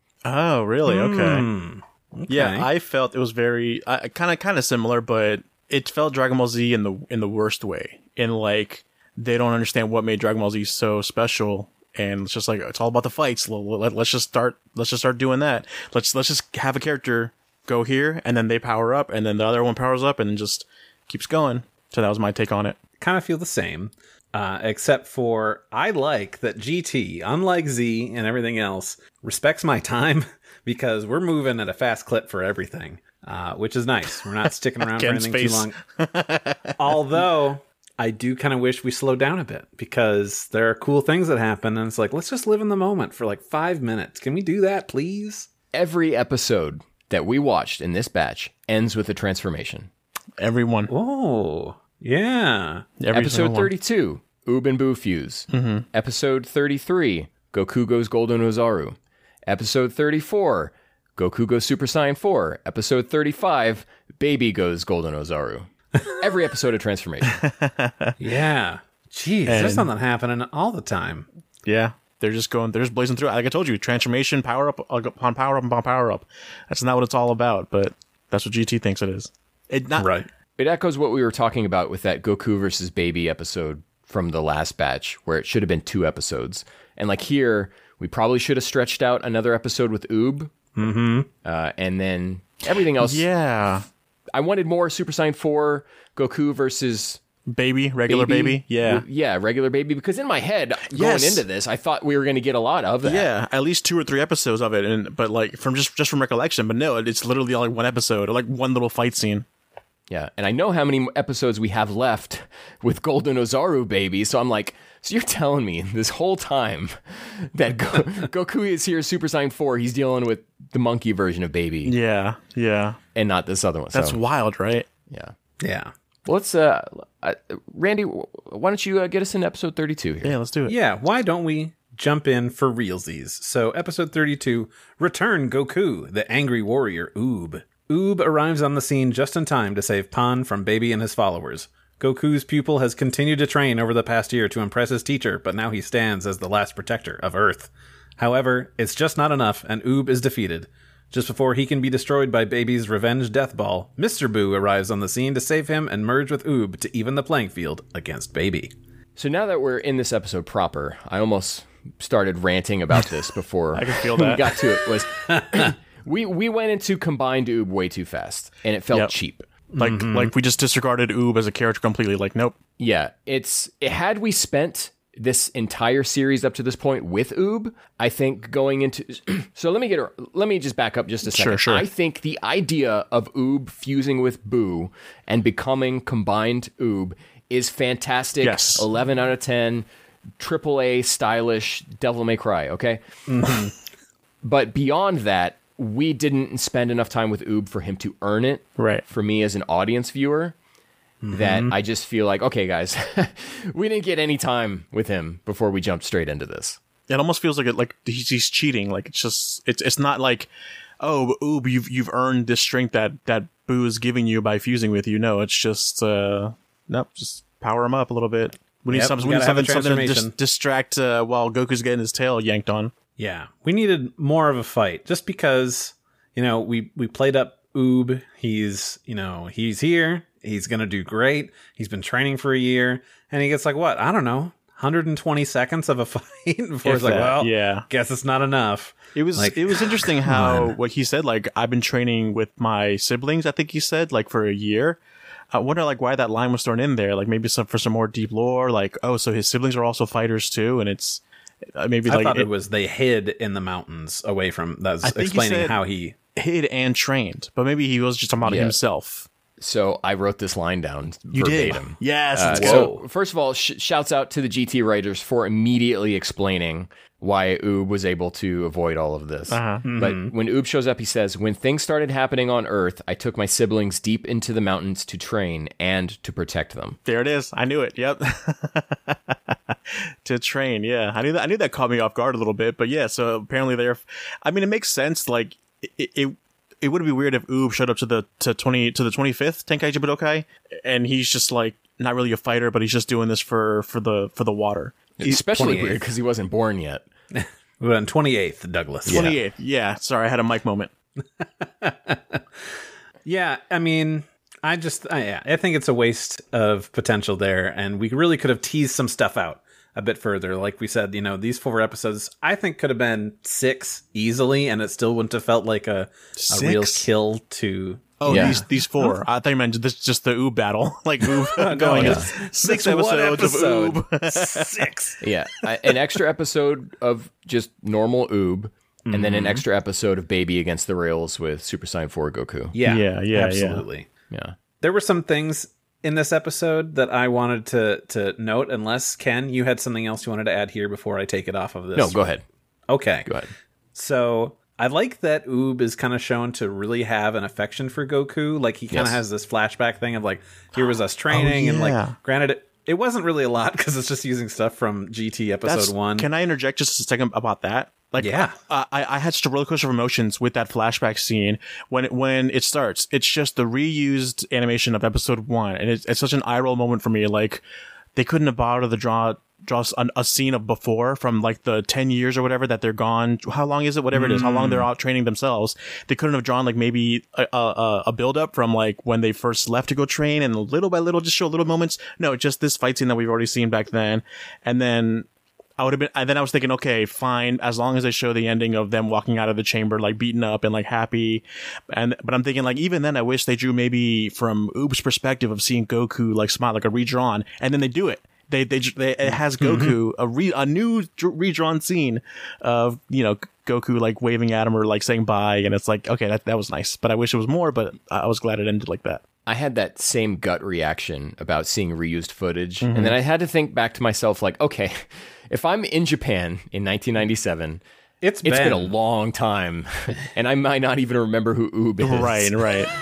oh, really? Okay. Yeah, I felt it was very kind of kind of similar, but it felt Dragon Ball Z in the in the worst way. In like they don't understand what made Dragon Ball Z so special, and it's just like it's all about the fights. Let, let, let's just start. Let's just start doing that. Let's let's just have a character go here, and then they power up, and then the other one powers up, and just keeps going. So that was my take on it. kind of feel the same, uh, except for I like that GT, unlike Z and everything else, respects my time because we're moving at a fast clip for everything, uh, which is nice. We're not sticking around for Ken's anything too face. long. Although I do kind of wish we slowed down a bit because there are cool things that happen, and it's like let's just live in the moment for like five minutes. Can we do that, please? Every episode that we watched in this batch ends with a transformation. Everyone, Oh, yeah. every single one. Episode Mm-hmm. 32, Oob and Boo fuse. Episode 33, Goku goes Golden Ozaru. Episode 34, Goku goes Super Saiyan 4. Episode 35, Baby goes Golden Ozaru. Every episode of transformation. Yeah. Jeez, there's And- something happening all the time. Yeah, They're just going, they're just blazing through. it. Like I told you, transformation, power up upon power up upon power up. That's not what it's all about, but that's what GT thinks it is. It not Right. It echoes what we were talking about with that Goku versus Baby episode from the last batch, where it should have been two episodes. And like here, we probably should have stretched out another episode with Oob. Mm-hmm. Uh, and then everything else. Yeah, I wanted more Super Saiyan 4, Goku versus baby, regular baby. Yeah, Yeah, regular Baby. Because in my head, Yes. going into this, I thought we were going to get a lot of that. yeah, at least two or three episodes of it, and but like from just just from recollection. But no, it- it's literally like one episode or like one little fight scene. Yeah, and I know how many episodes we have left with Golden Ozaru Baby, so I'm like, so you're telling me this whole time that Go- Goku is here, Super Saiyan 4, he's dealing with the monkey version of Baby Yeah, yeah, and not this other one. that's so, wild, right? yeah. Yeah. Well, let's, uh, uh, Randy, w- why don't you uh, get us in episode 32 here? Yeah, let's do it. Yeah. Why don't we jump in for realsies? So, episode 32 Return Goku, the angry warrior Oob. Oob arrives on the scene just in time to save Pan from Baby and his followers. Goku's pupil has continued to train over the past year to impress his teacher, but now he stands as the last protector of Earth. However, it's just not enough, and Oob is defeated. Just before he can be destroyed by Baby's revenge death ball, Mr. Boo arrives on the scene to save him and merge with Oob to even the playing field against Baby. So now that we're in this episode proper, I almost started ranting about this before I can feel we that. got to it. Was we we went into combined Oob way too fast, and it felt Yep. cheap. Like like we just disregarded Oob as a character completely. Like nope. Yeah, it's it, had we spent this entire series up to this point with Oob, I think going into so let me get let me just back up just a second. Sure, sure. I think the idea of Oob fusing with Boo and becoming combined Oob is fantastic. Yes. eleven out of ten, triple A stylish Devil May Cry. Okay, but beyond that, we didn't spend enough time with Oob for him to earn it. Right. Mm-hmm. For me as an audience viewer, that I just feel like, okay, guys, we didn't get any time with him before we jumped straight into this. it almost feels like it like he's, he's cheating like it's just it's it's not like oh but oob you've you've earned this strength that that boo is giving you by fusing with you no it's just uh nope just power him up a little bit we need, Yep, some, you we need gotta have a something something to dis- transformation. distract uh, while goku's getting his tail yanked on Yeah, we needed more of a fight just because you know we we played up Oob. He's you know he's here. He's gonna do great. He's been training for a year, and he gets like what I don't know, 120 seconds of a fight before If it's like, that, well, yeah. guess it's not enough. It was Like, it was interesting how what he said. Like I've been training with my siblings. I think he said like for a year. I wonder like why that line was thrown in there. Like maybe some for some more deep lore. Like oh, so his siblings are also fighters too, and it's uh, maybe I like thought it, it was they hid in the mountains away from. That was think he explaining said- how he. hid and trained. But maybe he was just talking about Yeah. himself. So I wrote this line down You did. verbatim. Yes. Uh, let's go. so first of all, sh- shouts out to the GT writers for immediately explaining why Oob was able to avoid all of this. Uh-huh. But when Oob shows up, he says, "When things started happening on Earth, I took my siblings deep into the mountains to train and to protect them." There it is. I knew it. Yep. to train. Yeah. I knew that. I knew that caught me off guard a little bit, but yeah. So apparently they're, I mean, it makes sense. Like it, it, it would be weird if Oob showed up to the, to 20, to the 25th Tenkaichi Budokai and he's just like, not really a fighter, but he's just doing this for, for the, for the water. Especially 28th. weird because he wasn't born yet. We went 28th Douglas. 28th. Yeah. Sorry. I had a mic moment. Yeah, I mean, I just I, yeah, I think it's a waste of potential there, and we really could have teased some stuff out a bit further. Like we said, you know, these four episodes I think could have been six easily, and it still wouldn't have felt like a, a real Six? kill to. Oh, Yeah. these, these four. I thought you meant this, just the Oob battle. like Oob going six That's one episodes of Oob. episode. six. Yeah, I- an extra episode of just normal Oob, and then an extra episode of Baby Against the Rails with Super Saiyan 4 Goku. Yeah, Yeah, yeah, yeah. absolutely. Yeah. There were some things in this episode that I wanted to to note. Unless Ken, you had something else you wanted to add here before I take it off of this. No, go ahead. Okay, Go ahead. So I like that Oob is kind of shown to really have an affection for Goku. Like he kind of Yes. has this flashback thing of like, here was us training, and Oh, yeah. like, granted, it, it wasn't really a lot because it's just using stuff from GT episode That's- one. Can I interject just a second about that? Like, Yeah. I, I I had such a roller coaster of emotions with that flashback scene when it, when it starts. It's just the reused animation of episode one, and it's, it's such an eye roll moment for me. Like, they couldn't have bothered to draw draws an, a scene of before from like the 10 years or whatever that they're gone how long is it whatever it is how long they're out training themselves they couldn't have drawn like maybe a, a, a build up from like when they first left to go train and little by little just show little moments no just this fight scene that we've already seen back then and then I would have been, and then I was thinking, okay, fine, as long as they show the ending of them walking out of the chamber, like beaten up and like happy. And, but I'm thinking, like, even then, I wish they drew maybe from Oob's perspective of seeing Goku, like, smile, like a redrawn, and then they do it. They, they, ju- they it has Goku, a re, a new dr- redrawn scene of, you know, Goku, like, waving at him or, like, saying bye. And it's like, okay, that, that was nice. But I wish it was more, but I I was glad it ended like that. I had that same gut reaction about seeing reused footage. And then I had to think back to myself, like, okay, if I'm in Japan in 1997, It's been, it's been a long time. and I might not even remember who Oob is. Right,